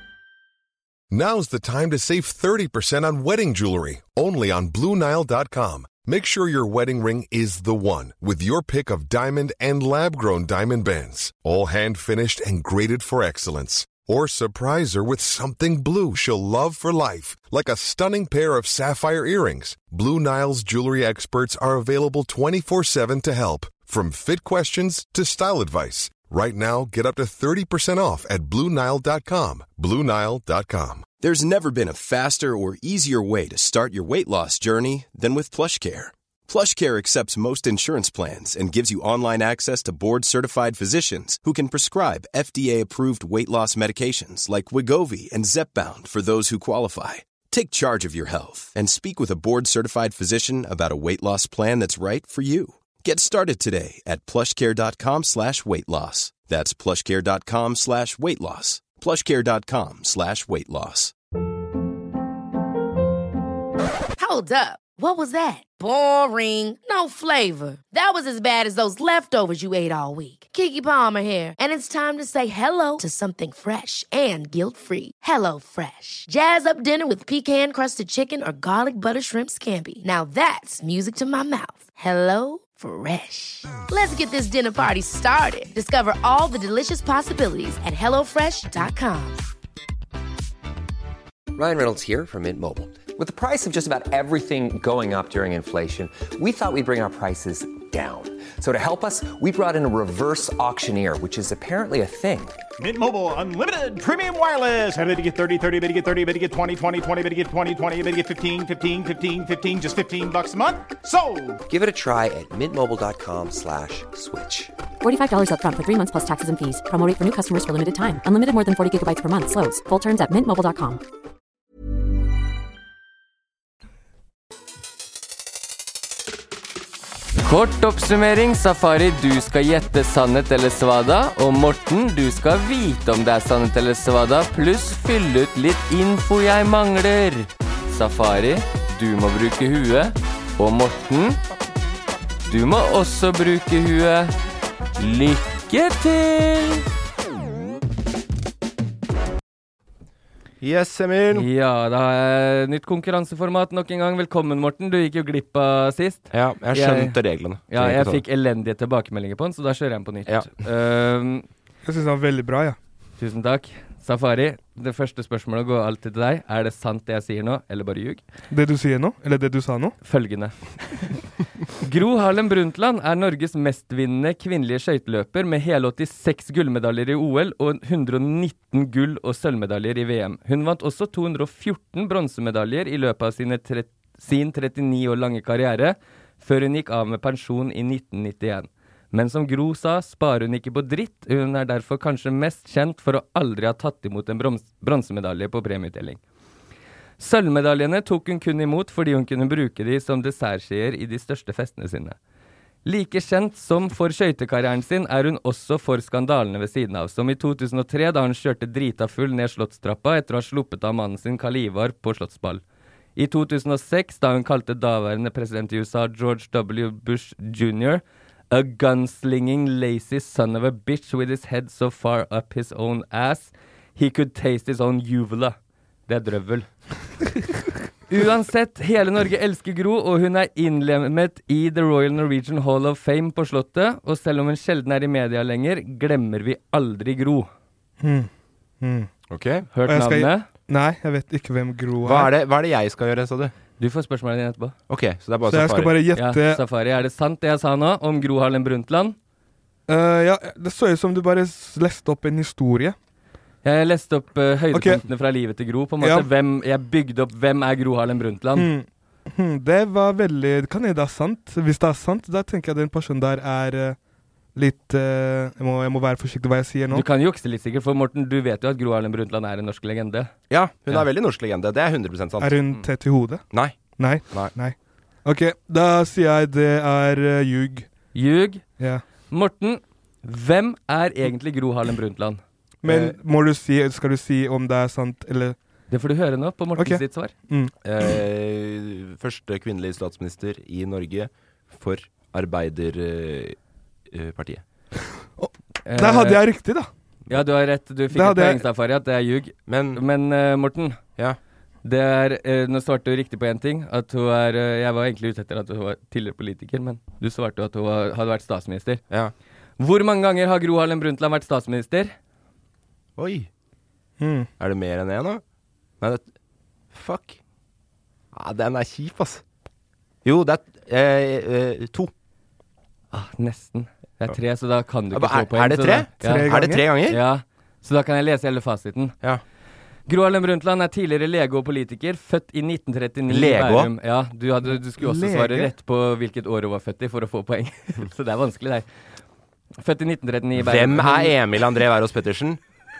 Now's the time to save 30% on wedding jewelry, only on BlueNile.com. Make sure your wedding ring is the one with your pick of diamond and lab grown diamond bands, all hand finished and graded for excellence. Or surprise her with something blue she'll love for life, like a stunning pair of sapphire earrings. Blue Nile's jewelry experts are available 24 7 to help, from fit questions to style advice. Right now, get up to 30% off at BlueNile.com. BlueNile.com. There's never been a faster or easier way to start your weight loss journey than with PlushCare. PlushCare accepts most insurance plans and gives you online access to board-certified physicians who can prescribe FDA-approved weight loss medications like Wigovi and Zepbound for those who qualify. Take charge of your health and speak with a board-certified physician about a weight loss plan that's right for you. Get started today at plushcare.com slash weight loss. That's plushcare.com slash weight loss. plushcare.com slash weight loss. Hold up. What was that? Boring. No flavor. That was as bad as those leftovers you ate all week. Kiki Palmer here, and it's time to say hello to something fresh and guilt-free. Hello Fresh. Jazz up dinner with pecan-crusted chicken or garlic butter shrimp scampi. Now that's music to my mouth. Hello Fresh. Let's get this dinner party started. Discover all the delicious possibilities at hellofresh.com. Ryan Reynolds here from Mint Mobile. With the price of just about everything going up during inflation, we thought we'd bring our prices down. So to help us, we brought in a reverse auctioneer, which is apparently a thing. Mint Mobile unlimited premium wireless. Ready to get 30, 30, ready to get 30, ready to get 20, 20, 20, ready to get 20, 20, ready to get 15, 15, 15, 15 just 15 bucks a month. So, Give it a try at mintmobile.com slash switch. $45 upfront for three months plus taxes and fees. Promo rate for new customers for limited time. Unlimited more than 40 gigabytes per month. Slows. Full terms at mintmobile.com. Kort oppsummering, Safari, du skal gjette sannhet eller svada. Og Morten, du skal vite om det er sannhet eller svada, pluss fylle ut litt info jeg mangler. Safari, du må bruke huet. Og Morten, du må også bruke huet. Lykke til! Yes, Emil. Ja, da har jeg nytt konkurranseformat nok en gang. Velkommen, Morten. Du gikk jo glipp av sist. Ja, jeg skjønte reglene. Ja, Trenger jeg ikke sånn. ta fikk elendige tilbakemeldinger på den, så da kjører jeg den på nytt. Ehm, Jeg syns den var veldig bra, ja. tusen takk. Safari, det første spørsmålet går alltid til deg. Er det sant det jeg sier nå, eller bare ljug? Det du sier nå, eller det du sa nå Følgende. Gro Harlem Brundtland er Norges mestvinnende kvinnelige skøyteløper med hele 86 gullmedaljer i OL og 119 gull- og sølvmedaljer i VM. Hun vant også 214 bronsemedaljer i løpet av sine tre sin 39 år lange karriere, før hun gikk av med pensjon i 1991. Men som Gro sa, sparer hun ikke på dritt. Hun er derfor kanskje mest kjent for å aldri ha tatt imot en broms- bronsemedalje på premieutdeling. Sølvmedaljene tok hun kun imot fordi hun kunne bruke de som dessertskjeer i de største festene sine. Like kjent som for skøytekarrieren sin er hun også for skandalene ved siden av, som i 2003 da hun kjørte drita full ned Slottstrappa etter å ha sluppet av mannen sin Karl Ivar på Slottsball. I 2006, da hun kalte daværende president i USA George W. Bush jr. a gunslinging lazy son of a bitch with his head so far up his own ass he could taste his own uvula. Det er drøvel. Uansett, hele Norge elsker Gro, og hun er innlemmet i The Royal Norwegian Hall of Fame på Slottet. Og selv om hun sjelden er i media lenger, glemmer vi aldri Gro. Hmm. Hmm. Ok. Og Hørt jeg skal- navnet? Nei, jeg vet ikke hvem Gro er. Hva er, det, hva er det jeg skal gjøre, sa du? Du får spørsmålet ditt etterpå. Ok, så det er bare Så jeg skal safari. bare gjette Ja, Safari, er det sant det jeg sa nå om Gro Harlem Brundtland? Eh, ja, Det så ut som du bare s- leste opp en historie. Jeg leste opp eh, høydepunktene fra livet til Gro. på en måte. Ja. Hvem, jeg bygde opp 'Hvem er Gro Harlem Brundtland'? Hmm. Hmm, det var veldig Kan hende det er sant. Hvis det er sant, da tenker jeg den personen der er eh, litt eh, jeg, må, jeg må være forsiktig hva jeg sier nå. Du kan jukse litt, sikkert, for Morten, du vet jo at Gro Harlem Brundtland er en norsk legende. Ja, hun Ja. er veldig norsk legende. Det er 100 sant. Er hun tett i hodet? Nei. Nei. Nei. OK, da sier jeg det er eh, ljug. Ljug. Ja. Morten, hvem er egentlig Gro Harlem Brundtland? Men Eh. må du si, skal du si om det er sant eller Det får du høre nå på Morten Ok. sitt svar. mm. Eh, første kvinnelige statsminister i Norge for Arbeiderpartiet. Eh, partiet. Eh. Der hadde jeg riktig, da. Ja, du har rett. Du fikk Da et hadde jeg- poeng, Safari, at det er ljug. Men Men eh, Morten, Mm. Ja. det er, eh, nå svarte du riktig på én ting. At hun er eh, Jeg var egentlig ute etter at hun var tidligere politiker, men du svarte jo at hun var, hadde vært statsminister. Ja. Hvor mange ganger har Gro Harlem Brundtland vært statsminister? Oi. Mm. Er det mer enn én, da? Nei, det Fuck. Ja, den er kjip, ass. Jo, det er eh, eh, to. Ah, nesten. Det er tre, så da kan du Er, ikke få poeng. er det så tre? Da, ja. Er det tre ganger? Ja, så da kan jeg lese hele fasiten. Ja. Gro Harlem Brundtland er tidligere lege og politiker, født i 1939 i Lege også? Bærum. Ja, du, hadde, du skulle også svare Lege? rett på hvilket år hun var født i for å få poeng. så det er vanskelig, det. Født i 1939 i Bærum. Hvem er Emil André Wærås Pettersen?